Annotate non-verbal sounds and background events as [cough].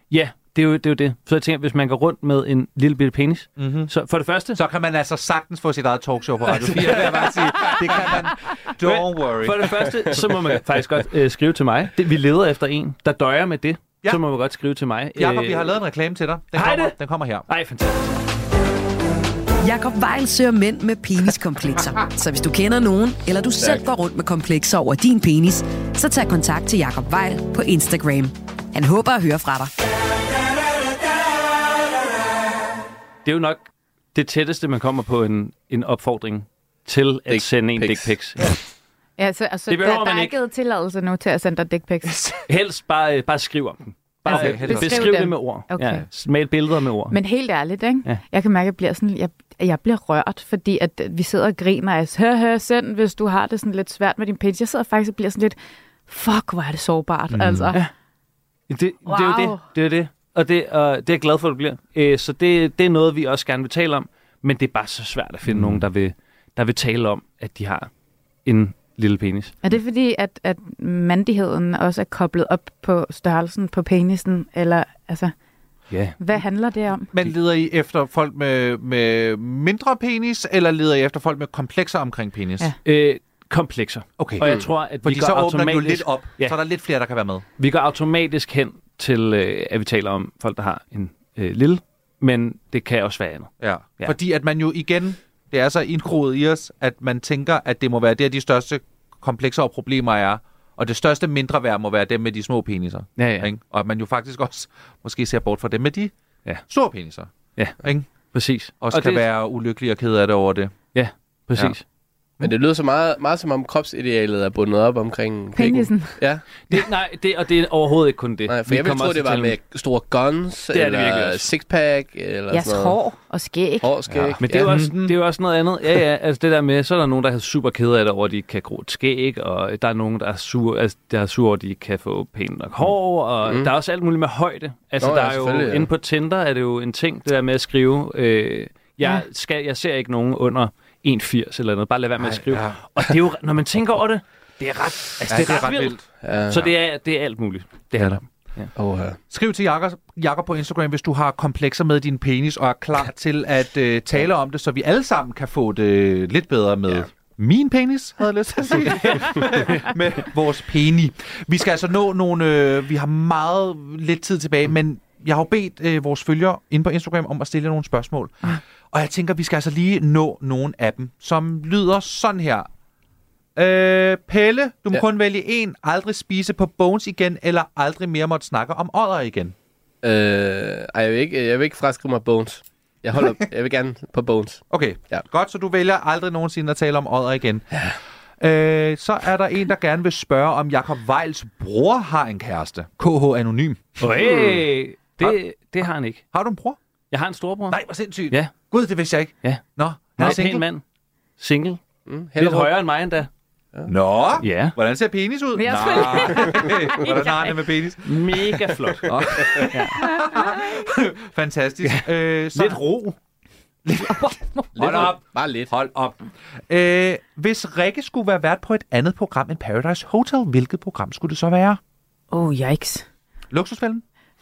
Ja, det er, jo, det er jo det. Så jeg tænker, hvis man går rundt med en lille bitte penis, mm-hmm. så for det første... Mhm. Så kan man altså sagtens få sit eget talkshow på Radio 4, vil jeg bare sige. Det kan man. Don't worry. For det første, så må man faktisk godt øh, skrive til mig. Det, vi leder efter en, der døjer med det. Ja. Så må man godt skrive til mig. Jakob, vi har lavet en reklame til dig. Den Øh. Har I kommer, det? den kommer her. Nej, fantastisk. Jakob Weil søger mænd med peniskomplekser. Så hvis du kender nogen, eller du selv går rundt med komplekser over din penis, så tag kontakt til Jakob Weil på Instagram. Han håber at høre fra dig. Det er jo nok det tætteste, man kommer på en, en opfordring til at sende en dick pics. Ja. Ja, så, altså, Det det behøver der, der man er ikke. givet tilladelse nu til at sende dig dick [laughs] pics. Helst bare, øh, bare skriv om den. Bare Okay, okay, helt beskriv, klart. det med ord. Okay. Ja, mal billeder med ord. Men helt ærligt, ikke? Ja. Ja. jeg kan mærke, at jeg bliver, sådan, jeg, jeg bliver rørt, fordi at vi sidder og griner af, hør, hør, send, hvis du har det sådan lidt svært med din penis. Jeg sidder faktisk og bliver sådan lidt, fuck, hvor er det sårbart, Mm. mm. altså. [laughs] Ja. Det, wow. det er jo Wow. det. Det er det. Og det, og det er jeg glad for, at det bliver. Øh, så det, det er noget, vi også gerne vil tale om. Men det er bare så svært at finde mm. nogen, der vil, der vil tale om, at de har en lille penis. Er det fordi, at, at mandigheden også er koblet op på størrelsen på penisen, eller altså, Ja. hvad handler det om? Men leder I efter folk med, med mindre penis, eller leder I efter folk med komplekser omkring penis? Ja. Øh, komplekser. Okay. Mm. Og jeg tror, at Fordi vi går så åbner den jo automatisk... lidt op, Ja. ja. så er der lidt flere, der kan være med. Vi går automatisk hen til, øh, at vi taler om folk, der har en øh, lille, men det kan også være andet. Ja. Ja. ja. Fordi at man jo igen, det er så indgroet i os, at man tænker, at det må være der, de største komplekser og problemer er. Og det største mindre værd må være dem med de små peniser. Ja, ja. Ikke? Og at man jo faktisk også måske ser bort fra dem med de Ja. store peniser. Ja, Ikke? præcis. Også og kan det... være ulykkelig og ked af det over det. Ja, præcis. Mm. Men det lyder så meget, meget som om kropsidealet er bundet op omkring pikken. Penisen. Ja. Det, nej, det, og det er overhovedet ikke kun det. Nej, for Vi jeg ville kommer tro, også det var til- med store guns, Det er det virkelig eller også. sixpack, eller Jeres Altså- sådan noget. hår og skæg. Hår, skæg. Ja, men det er, jo også, det er jo også noget andet. Ja, ja, altså det der med, så er der nogen, der er super kede af det over, at de ikke kan gro et skæg, og der er nogen, der er sure, altså, der er sure over, at de ikke kan få pænt nok hår, og mm. Mm. der er også alt muligt med højde. Altså Nå, Nå, der ja, er jo, selvfølgelig, ja. ja. inde på Tinder er det jo en ting, det der med at skrive, øh, jeg, Ja. skal, jeg ser ikke nogen under 1,80 eller noget, bare lad være med at Ej, skrive. ja. Og det er jo, når man tænker over det, det er ret, altså, Ja, det er ret, vildt. Ja. Så det er, det er alt muligt. Det er der. Åh, ja. Skriv til Jakob, Jakob på Instagram, hvis du har komplekser med din penis og er klar til at øh, tale om det, så vi alle sammen kan få det lidt bedre med ja. min penis, havde jeg lyst til at [laughs] sige. med vores peni. Vi skal altså nå nogle... Øh, vi har meget lidt tid tilbage, men jeg har jo bedt øh, vores følgere inde på Instagram om at stille nogle spørgsmål. Og jeg tænker, vi skal altså lige nå nogle af dem, som lyder sådan her. Øh, Pelle, du må ja. Ja. kun vælge en. Aldrig spise på Bones igen, eller aldrig mere måtte snakke om ådder igen. Øh, ej, jeg vil ikke, jeg vil ikke fraskrive mig Bones. Jeg, holder, [laughs] jeg vil gerne på Bones. Okay, ja. Ja. godt, så du vælger aldrig nogensinde at tale om ådder igen. Ja. Øh, så er der en, der gerne vil spørge, om Jakob Weils bror har en kæreste. KH Anonym. Hey, det, det har han ikke. Har du en bror? Jeg har en storbror. Nej, hvor sindssygt. Ja. Gud, det vidste jeg ikke. Ja. Nå, han er Meget pæn single. mand. Single. Mm, Lidt højere end mig endda. Nå, Ja. hvordan ser penis ud? Men jeg Nej, [laughs] hvordan har han det med penis? Mega [laughs] flot. Fantastisk. Ja. Øh, så... Lidt ro. Hold op. Bare lidt. Hold op. Øh, hvis Rikke skulle være vært på et andet program end Paradise Hotel, hvilket program skulle det så være? Åh, oh, yikes. Luksusfælden?